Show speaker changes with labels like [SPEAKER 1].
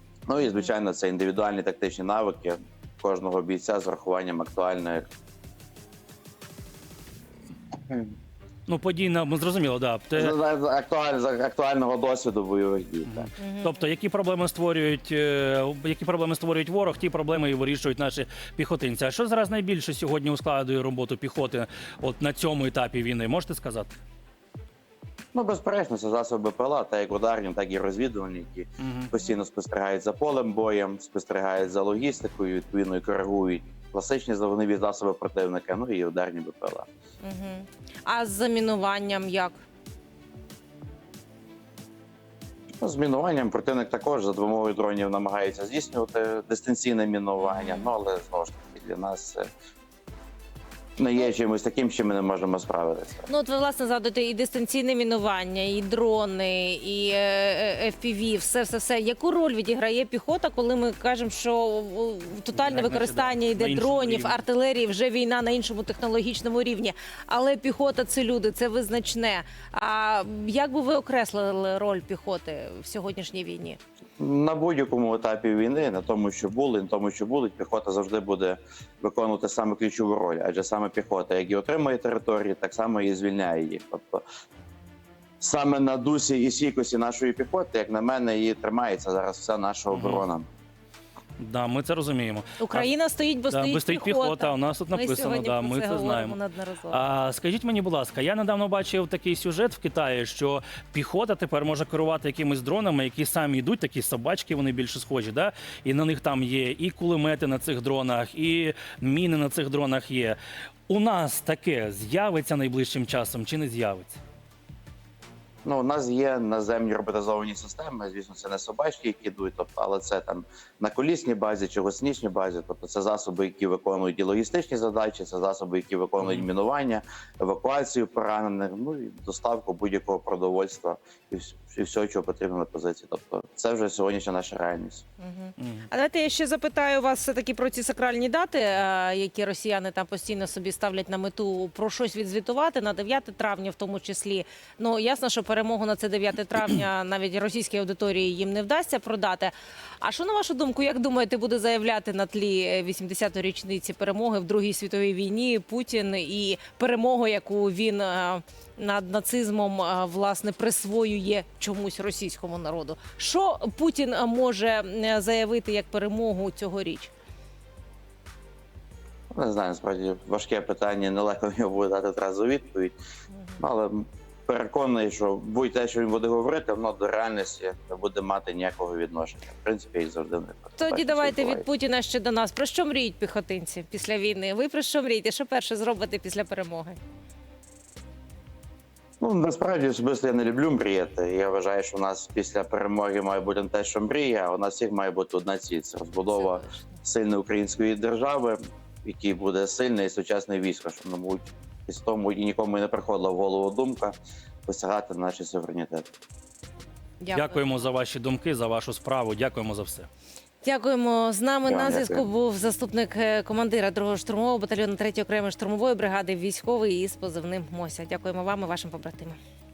[SPEAKER 1] Ну і звичайно, це індивідуальні тактичні навики кожного бійця з врахуванням актуальної.
[SPEAKER 2] Ну, подійна, ну, зрозуміло, да. Те-
[SPEAKER 1] Актуаль, актуального досвіду бойових дій. Так.
[SPEAKER 2] Тобто, які проблеми створюють, е, які проблеми створюють ворог, ті проблеми і вирішують наші піхотинці. А що зараз найбільше сьогодні ускладнює роботу піхоти от на цьому етапі війни? Можете сказати?
[SPEAKER 1] Ну, безперечно, це засоби БПЛА, так як ударні, так і розвідувальні, які
[SPEAKER 2] Мгм.
[SPEAKER 1] постійно спостерігають за полем боєм, спостерігають за логістикою, відповідно і коригують класичні вогневі засоби противника, ну і ударні БПЛА.
[SPEAKER 3] Угу. А з замінуванням як?
[SPEAKER 1] Ну, з мінуванням противник також за допомогою дронів намагається здійснювати дистанційне мінування. Ну але знову ж таки для нас не є чимось таким, що ми не можемо справитися.
[SPEAKER 3] Ну, от ви власне згадуєте і дистанційне мінування, і дрони, і е, е, FPV, все, все, все. Яку роль відіграє піхота, коли ми кажемо, що тотальне використання йде дронів,
[SPEAKER 2] рівні.
[SPEAKER 3] артилерії, вже війна на іншому технологічному рівні. Але піхота це люди, це визначне. А як би ви окреслили роль піхоти в сьогоднішній війні?
[SPEAKER 1] На будь-якому етапі війни, на тому, що були, на тому, що будуть, піхота завжди буде виконувати саме ключову роль, адже саме піхота, як і отримує території, так само і звільняє їх. Тобто саме на дусі і стійкості нашої піхоти, як на мене, і тримається зараз вся наша оборона.
[SPEAKER 2] Да, ми це розуміємо.
[SPEAKER 3] Україна стоїть, бо
[SPEAKER 2] Да,
[SPEAKER 3] стоїть
[SPEAKER 2] стоїть
[SPEAKER 3] піхота.
[SPEAKER 2] піхота. У нас тут
[SPEAKER 3] Ми
[SPEAKER 2] написано, да, ми
[SPEAKER 3] це
[SPEAKER 2] це знаємо. А скажіть мені, будь ласка, я недавно бачив такий сюжет в Китаї, що піхота тепер може керувати якимись дронами, які самі йдуть, такі собачки, вони більше схожі, да? і на них там є і кулемети на цих дронах, і міни на цих дронах є. У нас таке з'явиться найближчим часом чи не з'явиться?
[SPEAKER 1] Ну, у нас є наземні роботизовані системи. Звісно, це не собачки, які йдуть, тобто, але це там на колісній базі чи гусеничній базі. Тобто, це засоби, які виконують і логістичні задачі, це засоби, які виконують мінування, евакуацію поранених, ну і доставку будь-якого продовольства і і всього, чого потрібно на позиції. Тобто, це вже сьогоднішня наша реальність.
[SPEAKER 3] Мгм. А давайте я ще запитаю вас все таки про ці сакральні дати, е, які росіяни там постійно собі ставлять на мету про щось відзвітувати на 9 травня, в тому числі. Ну ясно, що перемогу на це 9 травня навіть російській аудиторії їм не вдасться продати. А що на вашу думку, як думаєте, буде заявляти на тлі е, 80-ї річниці перемоги в Другій світовій війні Путін і перемогу, яку він е, над нацизмом е, власне присвоює чомусь російському народу? Що Путін е, може е, заявити як перемогу цьогоріч?
[SPEAKER 1] Не знаю, насправді важке питання, нелегко його буде дати одразу відповідь. Але переконаний, що будь-те, що він буде говорити, воно до реальності не буде мати ніякого відношення. В принципі, як завжди не
[SPEAKER 3] Тоді давайте від Путіна ще до нас. Про що мріють піхотинці після війни? Ви про що мрієте? Що перше зробите після перемоги?
[SPEAKER 1] Ну насправді особисто я не люблю мріяти. Я вважаю, що у нас після перемоги має бути не те, що мрія, а у нас всіх має бути одна ціль. Це розбудова сильної української держави, в якій буде сильне і сучасне військо, що мабуть із тому і нікому не приходила в голову думка посягати на наші суверенітет.
[SPEAKER 3] Дякую.
[SPEAKER 2] Дякуємо за ваші думки, за вашу справу. Дякуємо за все.
[SPEAKER 3] Дякуємо. З нами
[SPEAKER 1] Я
[SPEAKER 3] на зв'язку був заступник е, командира 2-го штурмового батальйону 3-ї окремої штурмової бригади військовий із позивним Мося. Дякуємо вам і вашим побратимам.